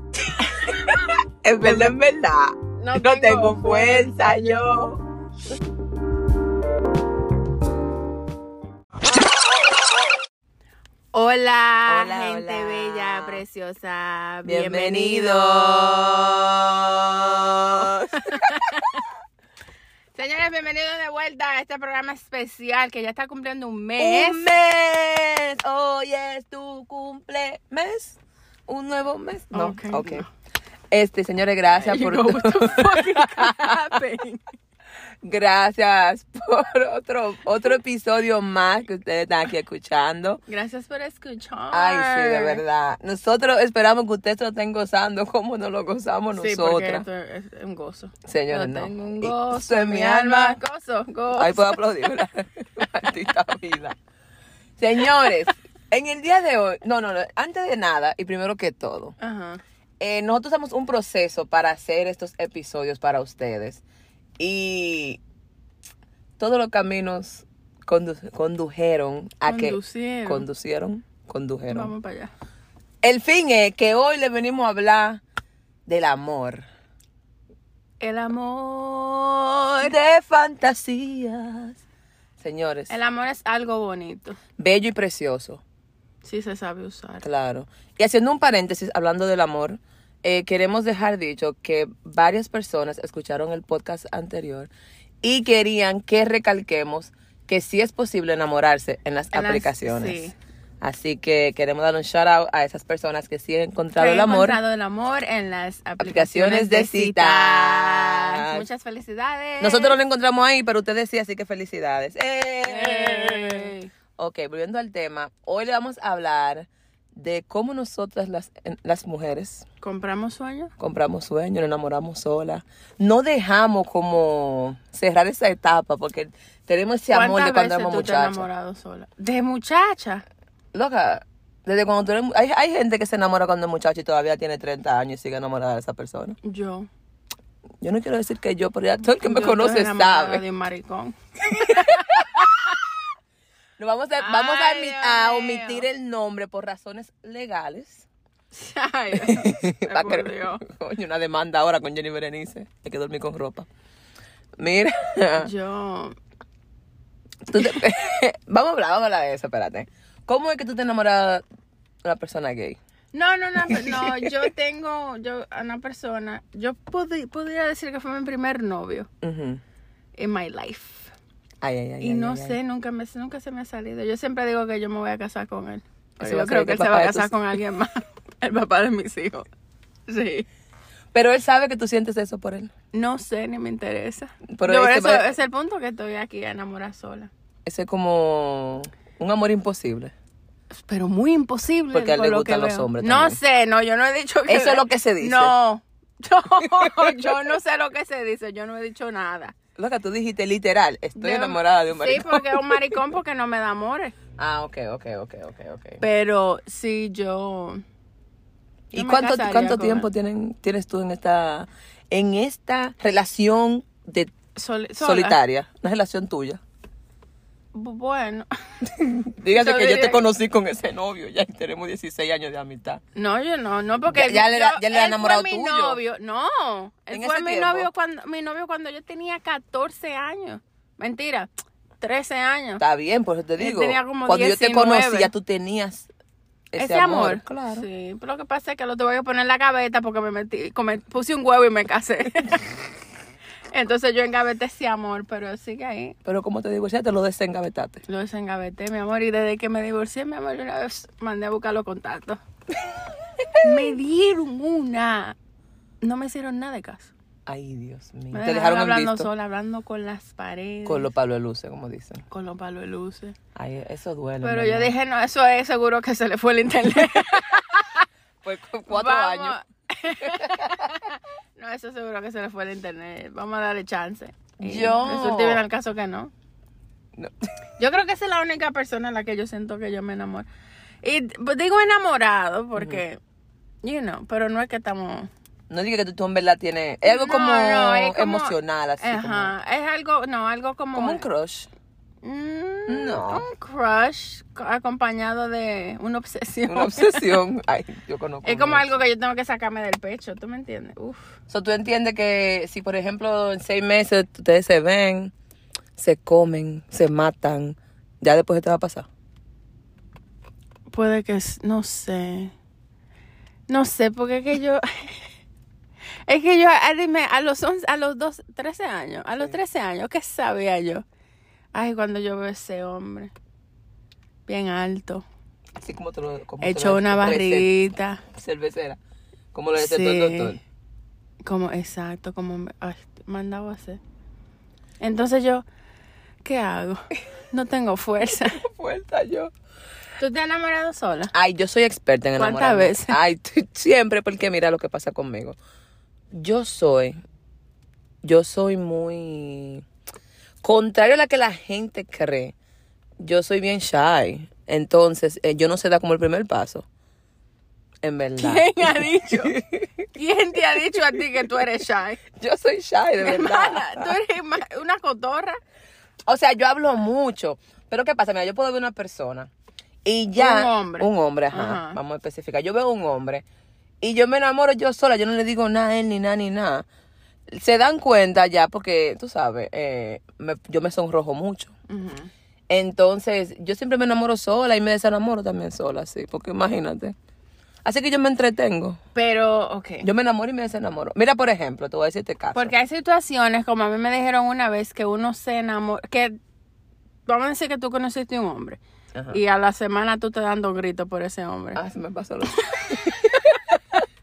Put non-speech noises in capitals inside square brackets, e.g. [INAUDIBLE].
En verdad, en verdad, No, no tengo fuerza yo. Hola, Hola, gente hola. bella, preciosa. Bienvenidos. Señores, bienvenidos de vuelta a este programa especial que ya está cumpliendo un mes. [LAUGHS] Un mes. Hoy es tu cumple mes. Un nuevo mes. No, Ok, ok. no. Este, señores, gracias You por know [LAUGHS] what the fuck is happening. gracias por otro otro episodio más que ustedes están aquí escuchando. Gracias por escuchar. Ay, sí, de verdad. Nosotros esperamos que ustedes lo estén gozando como nos lo gozamos Sí, porque nosotras. esto es un gozo. Señores, Yo no. tengo Y- un gozo esto en mi alma. Gozo, gozo. Ahí [LAUGHS] puedo aplaudir. [LAUGHS] ¿verdad? Maldita vida. Señores, en el día de hoy, no, no, no, antes de nada y primero que todo, Ajá. eh, nosotros hacemos un proceso para hacer estos episodios para ustedes. Y todos los caminos condu- condujeron a que... Conducieron. Conducieron. Condujeron. Vamos para allá. El fin es que hoy le venimos a hablar del amor. El amor. De fantasías. Señores, El amor es algo bonito. bello y precioso. Si se sabe usar. Claro. Y haciendo un paréntesis, hablando del amor, eh, queremos dejar dicho que varias personas escucharon el podcast anterior y querían que recalquemos que sí es posible enamorarse en las En las- aplicaciones. sí. Así que queremos dar un shout out a esas personas que sí han encontrado Que he el amor. encontrado el amor en las aplicaciones, Aplicaciones de de citas. citas. Muchas felicidades. Nosotros lo encontramos ahí, pero ustedes sí, así que felicidades. ¡Eh! Ey. Ok, volviendo al tema, hoy le vamos a hablar de cómo nosotras las, en- las mujeres ¿Compramos sueño? compramos sueños, nos enamoramos solas, no dejamos como cerrar esa etapa porque tenemos ese amor ¿Cuántas de cuando veces éramos tú te has muchachos. enamorado sola? ¿De muchacha? Loca, desde cuando tú eres mu- hay, hay gente que se enamora cuando es muchacho y todavía tiene 30 años y sigue enamorada de esa persona. Yo. Yo no quiero decir que yo, pero ya todo el que me Yo conoce estoy enamorada sabe. de un maricón. [LAUGHS] Nos vamos a, vamos a Ay, omi- Dios a mío. omitir el nombre por razones legales. Ay, me [LAUGHS] Va a querer- aburrió. Coño, una demanda ahora con Jenny Berenice. Hay que dormir con ropa. Mira. [LAUGHS] Yo. tú te- [LAUGHS] vamos a hablar, vamos a hablar de eso, espérate. ¿Cómo es que tú te enamoras de una persona gay? No, no, no, no, [LAUGHS] yo tengo yo a una persona, yo podí- podría decir que fue mi primer novio Ujú. en my life. Ay, ay, ay. Y ay, no ay, sé, nunca me nunca se me ha salido. Yo siempre digo que yo me voy a casar con él. Ay, Así va yo a creo ser que el él se papá va a de casar tus- con alguien más. [LAUGHS] El papá de mis hijos. Sí. ay. Pero él sabe que tú sientes eso por él. No sé, ni me interesa. Pero este Yo por ese eso va- es el punto que estoy aquí enamorada sola. Ese es como un amor imposible. Pero muy imposible. Porque a él por le lo gustan que los veo. hombres No también. sé, no, yo no he dicho que. Eso es lo que se [LAUGHS] dice. No. Yo, yo no sé lo que se dice, yo no he dicho nada. Lo que tú dijiste literal, estoy Yo- enamorada de un Sí, maricón. porque es un maricón porque no me da amores. [LAUGHS] Ah, ok, ok, ok, ok, ok. Pero sí, yo. yo ¿Y me cuánto, casaría cuánto con tiempo él. tienen, tienes tú en esta, en esta relación de Sol- sola. solitaria? Una relación tuya. Bu- Bueno. Dígase que yo Solitaria. te conocí con ese novio, ya y tenemos 16 años de amistad. No, yo no, no, porque. Ya- ya le era- yo- ya le era él fue enamorado mi tuyo. novio. No. Él En fue ese mi tiempo. novio, cuando, mi novio cuando yo tenía 14 años. Mentira, 13 años. Está bien, por eso te Él digo. tenía como Cuando yo te 19. conocí, ya tú tenías ese, amor. Claro. Sí, pero lo que pasa es que lo tuve que poner en la gaveta porque me metí, come- puse un huevo y me [LAUGHS] casé. Entonces yo engaveté ese amor, pero sigue ahí. Pero como te digo, ya te lo desengavetaste. Lo desengaveté, mi amor, y desde que me divorcié, mi amor, yo una vez mandé a buscar los [LAUGHS] contactos. me dieron una. No me hicieron nada de caso. Ay, Dios mío. Me te dejaron en hablando visto sola, hablando con las paredes, con los Pablo de Luce, como dicen. con los palos de luces. Ay, eso duele. Pero mi yo amor. dije, no, eso es seguro que se le fue el internet. Fue cu- cuatro Vamos. años. [LAUGHS] no, eso seguro que se le fue el internet. Vamos a darle chance. Y Yo- Resulta bien al caso que no. No. Yo creo que esa es la única persona en la que yo siento que yo me enamoro. Y pues, digo enamorado porque, you know, pero no es que estamos... No diga que tú, tú en verdad tienes. Es algo No, como, no, es como- emocional, así Ajá, es algo, no, algo como... [LAUGHS] como. Como un crush. Mm, No. Un crush co- acompañado de una obsesión. Una obsesión. Ay, yo conozco. es como uno. algo que yo tengo que sacarme del pecho, ¿tú me entiendes? Uf. So, tú entiendes que si, por ejemplo, en seis meses ustedes se ven, se comen, se matan, ya después te va a pasar. Puede que, s- no sé. No sé, porque es que yo... [LAUGHS] es que yo, ah, dime, a los 11, a los 12, 13 años, a los 13 años, ¿qué sabía yo? Ay, cuando yo veo ese hombre, bien alto, Así como te lo. Como te hecho lo- una como le dice barriguita. Cervecera. Como lo dice todo el Sí. doctor. Como, exacto, como me- ay, mandaba a hacer. Entonces yo, ¿qué [LAUGHS] hago? No tengo fuerza. Fuerza yo. ¿Tú te has enamorado sola? Ay, yo soy experta en ¿Cuántas enamorarme. veces? [LAUGHS] Ay, tú- siempre, porque mira lo que pasa conmigo. Yo soy, yo soy muy, contrario a la que la gente cree, yo soy bien shy. Entonces, eh, yo no se da como el primer paso. En verdad. ¿Quién ha dicho? ¿Quién te ha dicho a ti que tú eres shy? Yo soy shy, de Hermana, verdad. tú eres ma- una cotorra. O sea, yo hablo mucho. Pero ¿qué pasa? Mira, yo puedo ver una persona y ya. Un hombre. Un hombre, ajá. Ajá. Vamos a especificar. Yo veo un hombre y yo me enamoro yo sola. Yo no le digo nada a él ni nada ni nada. Se dan cuenta ya porque, tú sabes, eh, me- yo me sonrojo mucho. Ujú. Entonces, yo siempre me enamoro sola y me desenamoro también sola, sí. Porque imagínate. Así que yo me entretengo. Pero, ok. Yo me enamoro y me desenamoro. Mira, por ejemplo, te voy a decir este caso. Porque hay situaciones, como a mí me dijeron una vez, que uno se enamora, que vamos a decir que tú conociste un hombre Ajá. y a la semana tú te dando gritos por ese hombre. Ah, se me pasó lo [LAUGHS]